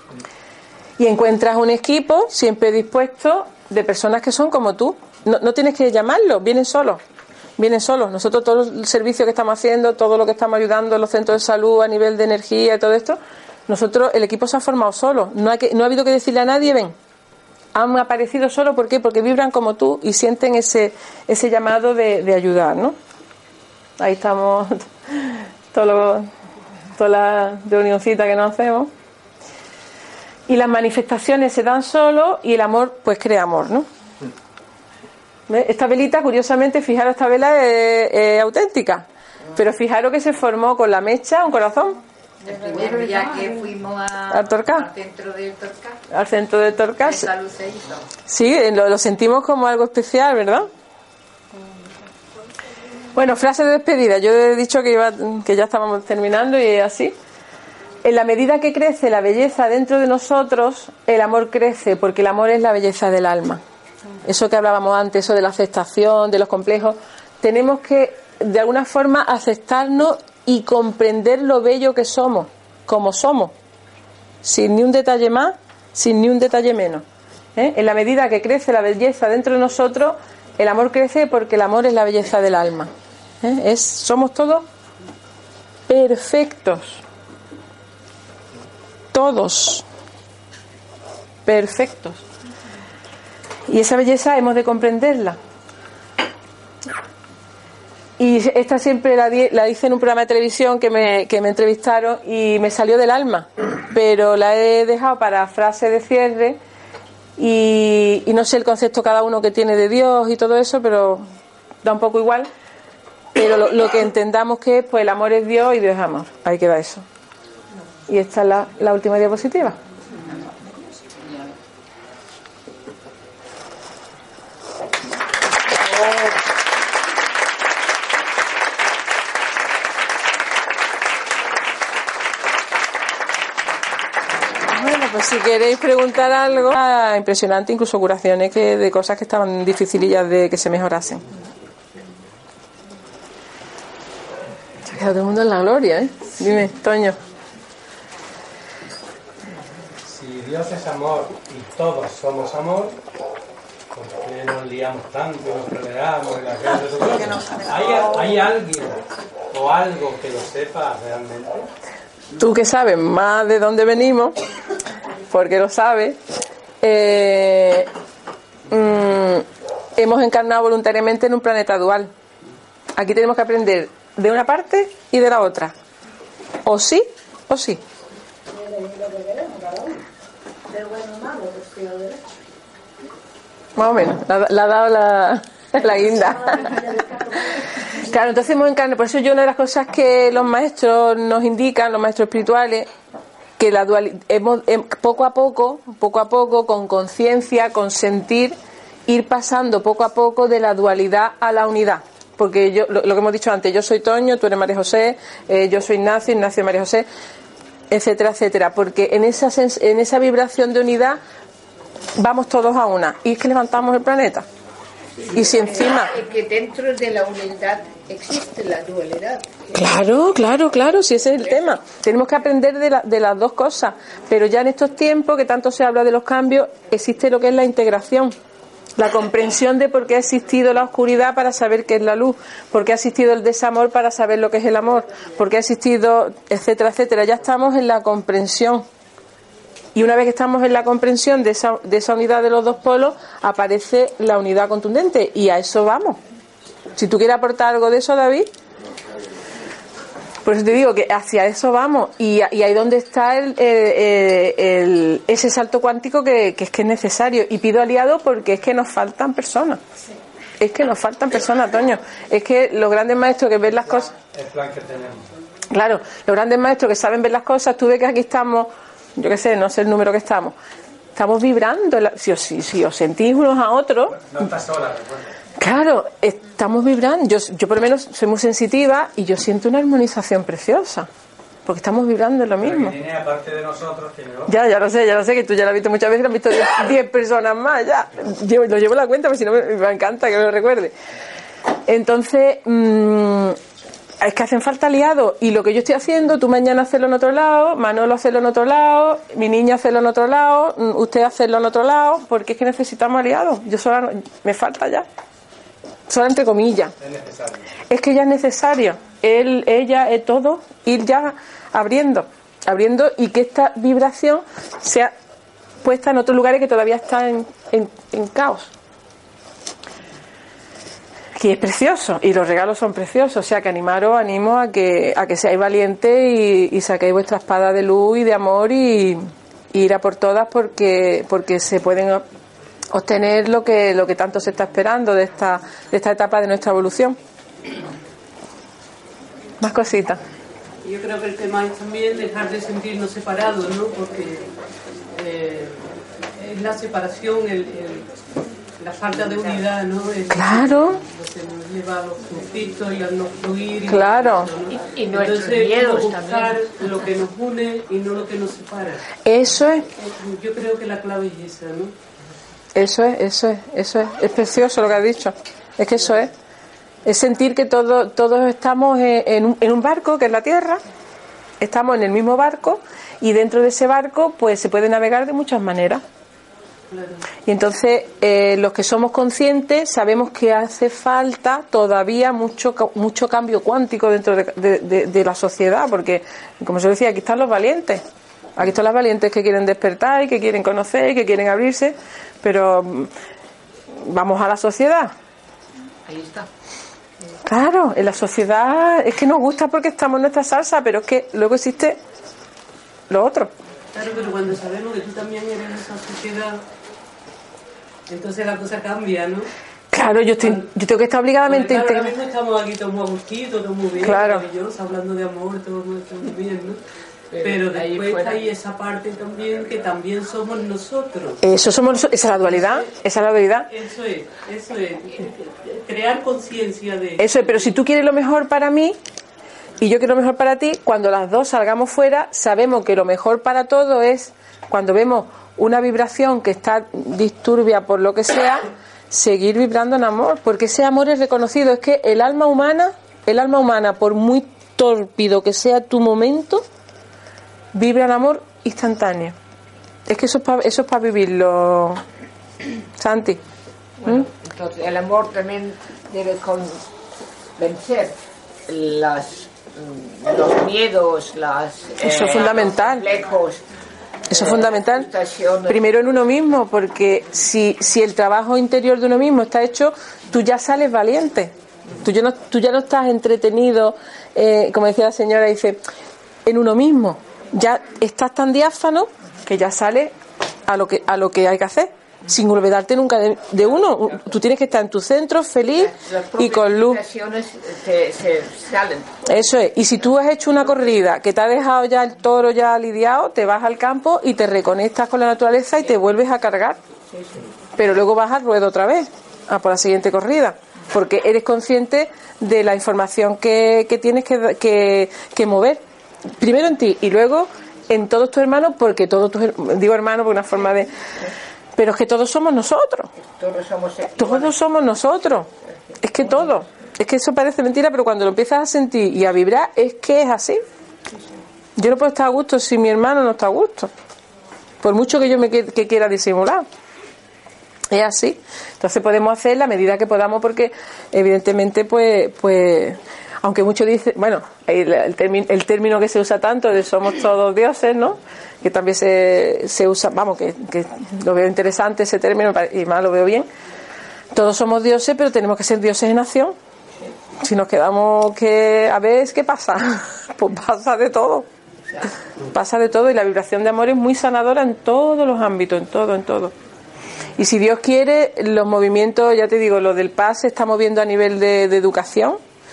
Y encuentras un equipo siempre dispuesto de personas que son como tú. No, no tienes que llamarlos, vienen solos. vienen solos. Nosotros todo el servicio que estamos haciendo, todo lo que estamos ayudando en los centros de salud a nivel de energía y todo esto, nosotros, el equipo se ha formado solo. No ha, que, no ha habido que decirle a nadie, ven. Han aparecido solo, ¿por qué? Porque vibran como tú y sienten ese, ese llamado de, de ayudar, ¿no? Ahí estamos, todo lo, toda la reunioncita que nos hacemos. Y las manifestaciones se dan solo y el amor, pues crea amor, ¿no? ¿Ves? Esta velita, curiosamente, fijaros, esta vela es, es auténtica. Pero fijaros que se formó con la mecha, un corazón, El primer día que fuimos a- ¿Al al centro del Torcal, al centro de Torcas. esa luz se hizo. Sí, lo, lo sentimos como algo especial, ¿verdad? Bueno, frase de despedida. Yo he dicho que, iba, que ya estábamos terminando y así. En la medida que crece la belleza dentro de nosotros, el amor crece, porque el amor es la belleza del alma. Eso que hablábamos antes, eso de la aceptación, de los complejos, tenemos que, de alguna forma, aceptarnos y comprender lo bello que somos, como somos, sin ni un detalle más, sin ni un detalle menos. ¿eh? En la medida que crece la belleza dentro de nosotros, el amor crece porque el amor es la belleza del alma. ¿eh? Es, somos todos perfectos. Todos. Perfectos. Y esa belleza hemos de comprenderla. Y esta siempre la, di- hice en un programa de televisión que me, que me entrevistaron y me salió del alma, pero la he dejado para frase de cierre y, y no sé el concepto cada uno que tiene de Dios y todo eso, pero da un poco igual. Pero lo, lo que entendamos que es, pues el amor es Dios y Dios es amor. Ahí queda eso. Y esta es la, última diapositiva. Bueno, pues si queréis preguntar algo, ah, impresionante, incluso curaciones que de cosas que estaban dificilillas de que se mejorasen. Se ha quedado todo el mundo en la gloria, ¿eh? Dime, Toño. Si Dios es amor y todos somos amor, ¿por qué nos liamos tanto y nos peleamos todo eso? ¿Hay, ¿Hay alguien o algo que lo sepa realmente? Tú que sabes más de dónde venimos, porque lo sabes, eh, mm, hemos encarnado voluntariamente en un planeta dual. Aquí tenemos que aprender de una parte y de la otra. O sí o sí. Más o menos. La, la ha dado la, la guinda. Claro, entonces hemos encarnado. Por eso yo una de las cosas que los maestros nos indican, los maestros espirituales, que la dualidad, hemos, em- poco a poco, poco a poco, con conciencia, con sentir, ir pasando poco a poco de la dualidad a la unidad. Porque yo, lo, lo que hemos dicho antes, yo soy Toño, tú eres María José, eh, yo soy Ignacio, Ignacio y María José, etcétera, etcétera. Porque en esa, en esa vibración de unidad vamos todos a una. Y es que levantamos el planeta. Y si encima... Es que dentro de la unidad existe la dualidad. Claro, claro, claro, si ese es el tema. Tenemos que aprender de, la- de las dos cosas, pero ya en estos tiempos que tanto se habla de los cambios, existe lo que es la integración, la comprensión de por qué ha existido la oscuridad para saber qué es la luz, por qué ha existido el desamor para saber lo que es el amor, por qué ha existido, etcétera, etcétera. Ya estamos en la comprensión. Y una vez que estamos en la comprensión de esa, de esa unidad de los dos polos, aparece la unidad contundente y a eso vamos. Si tú quieres aportar algo de eso, David. Por eso te digo que hacia eso vamos y, y ahí donde está el, el- el- ese salto cuántico que, que es que es necesario. Y pido aliados porque es que nos faltan personas. Es que nos faltan personas, Toño. Es que los grandes maestros que ven las cosas... El plan que tenemos. Claro, los grandes maestros que saben ver las cosas, tú ves que aquí estamos, yo qué sé, no sé el número que estamos, estamos vibrando, si os, si, si os sentís unos a otros, No estás sola, recuerda. Claro, estamos vibrando, yo, yo por lo menos soy muy sensitiva y yo siento una armonización preciosa, porque estamos vibrando en lo mismo. que tiene, aparte de nosotros, otro. Ya, ya lo sé, ya lo sé, que tú ya lo has visto muchas veces, lo han visto 10 personas más, ya. Lo llevo la cuenta, pero si no me, me encanta que me lo recuerde. Entonces, mm, es que hacen falta aliados. Y lo que yo estoy haciendo, tú mañana hacerlo en otro lado, Manolo hacerlo en otro lado, mi niña hacerlo en otro lado, mm, usted hacerlo en otro lado, porque es que necesitamos aliados. Yo sola no- me falta ya. Solo entre comillas. Es necesario. Es que ya es necesario, él, ella, es todo, ir ya abriendo, abriendo y que esta vibración sea puesta en otros lugares que todavía están en, en- en caos. Que es precioso y los regalos son preciosos, o sea que animaros, animo a que, a que seáis valientes y, y saquéis vuestra espada de luz y de amor y, y ir a por todas porque, porque se pueden obtener lo que, lo que tanto se está esperando de esta, de esta etapa de nuestra evolución. Más cositas. Yo creo que el tema es también dejar de sentirnos separados, ¿no? Porque eh, es la separación, el, el- la falta de unidad, ¿no? Es Claro. Lo que nos lleva a los conflictos y al no fluir. y Claro. todo eso, ¿no? Y- y nuestros Entonces, miedos buscar también. lo que nos une y no lo que nos separa. Eso es, Yo creo que la clave es esa, ¿no? Eso es, eso es, eso es. Es precioso lo que has dicho. Es que eso es. Es sentir que todo, todos estamos en, un, barco, que es la Tierra, estamos en el mismo barco y dentro de ese barco pues se puede navegar de muchas maneras. Y entonces eh, los que somos conscientes sabemos que hace falta todavía mucho mucho cambio cuántico dentro de, de- la sociedad, porque como se decía, aquí están los valientes. Aquí están los valientes que quieren despertar y que quieren conocer y que quieren abrirse, pero mm, vamos a la sociedad. Ahí está. Claro, en la sociedad es que nos gusta porque estamos en nuestra salsa, pero es que luego existe lo otro. Claro, pero cuando sabemos que tú también eres esa sociedad, entonces la cosa cambia, ¿no? Claro, yo, estoy, yo tengo que estar obligadamente claro, ahora mismo estamos aquí todos muy agustitos, todos muy bien, Claro. hablando de amor, todo muy, todo muy bien, ¿no? Pero ahí después ahí esa parte también que también somos nosotros. Eso somos, nosotros, esa es la dualidad, esa es la dualidad. Eso es, eso es. Crear conciencia de Eso es, pero si tú quieres lo mejor para mí y yo quiero lo mejor para ti, cuando las dos salgamos fuera, sabemos que lo mejor para todo es cuando vemos una vibración que está disturbia por lo que sea, seguir vibrando en amor, porque ese amor es reconocido. Es que el alma humana, el alma humana, por muy tórpido que sea tu momento, vibra en amor instantáneo. Es que eso es para eso es para vivirlo, Santi. ¿Mm? Entonces, el amor también debe con- vencer las, mm, los miedos, las, Eso es eh, fundamental. los complejos. Eso es eh, fundamental. Primero en uno mismo, porque si, si el trabajo interior de uno mismo está hecho, tú ya sales valiente. Tú ya no, tú ya no estás entretenido, eh, como decía la señora, dice, en uno mismo. Ya estás tan diáfano que ya sales a lo que, a lo que hay que hacer, sin olvidarte nunca de, de uno. Tú tienes que estar en tu centro, feliz y con luz. frustraciones te- se salen. Eso es. Y si tú has hecho una corrida que te ha dejado ya el toro ya lidiado, te vas al campo y te reconectas con la naturaleza y te vuelves a cargar. Pero luego vas al ruedo otra vez, a por la siguiente corrida. Porque eres consciente de la información que, que tienes que, que, que mover. Primero en ti y luego en todos tus hermanos, porque todos tus digo hermanos por una forma de. Pero es que todos somos nosotros. Todos somos Todos somos nosotros. Es que todo. Es que eso parece mentira, pero cuando lo empiezas a sentir y a vibrar, es que es así. Yo no puedo estar a gusto si mi hermano no está a gusto. Por mucho que yo me que, que quiera disimular. Es así. Entonces podemos hacer la medida que podamos porque evidentemente pues pues aunque muchos dicen, bueno, el, término, que se usa tanto de somos todos dioses, ¿no? Que también se, se usa, vamos, que, lo veo interesante ese término y más lo veo bien. Todos somos dioses, pero tenemos que ser dioses en acción. Si nos quedamos que a ver qué pasa, pues pasa de todo. Pasa de todo y la vibración de amor es muy sanadora en todos los ámbitos, en todo, en todo. Y si Dios quiere, los movimientos, ya te digo, lo del PAS se está moviendo a nivel de educación.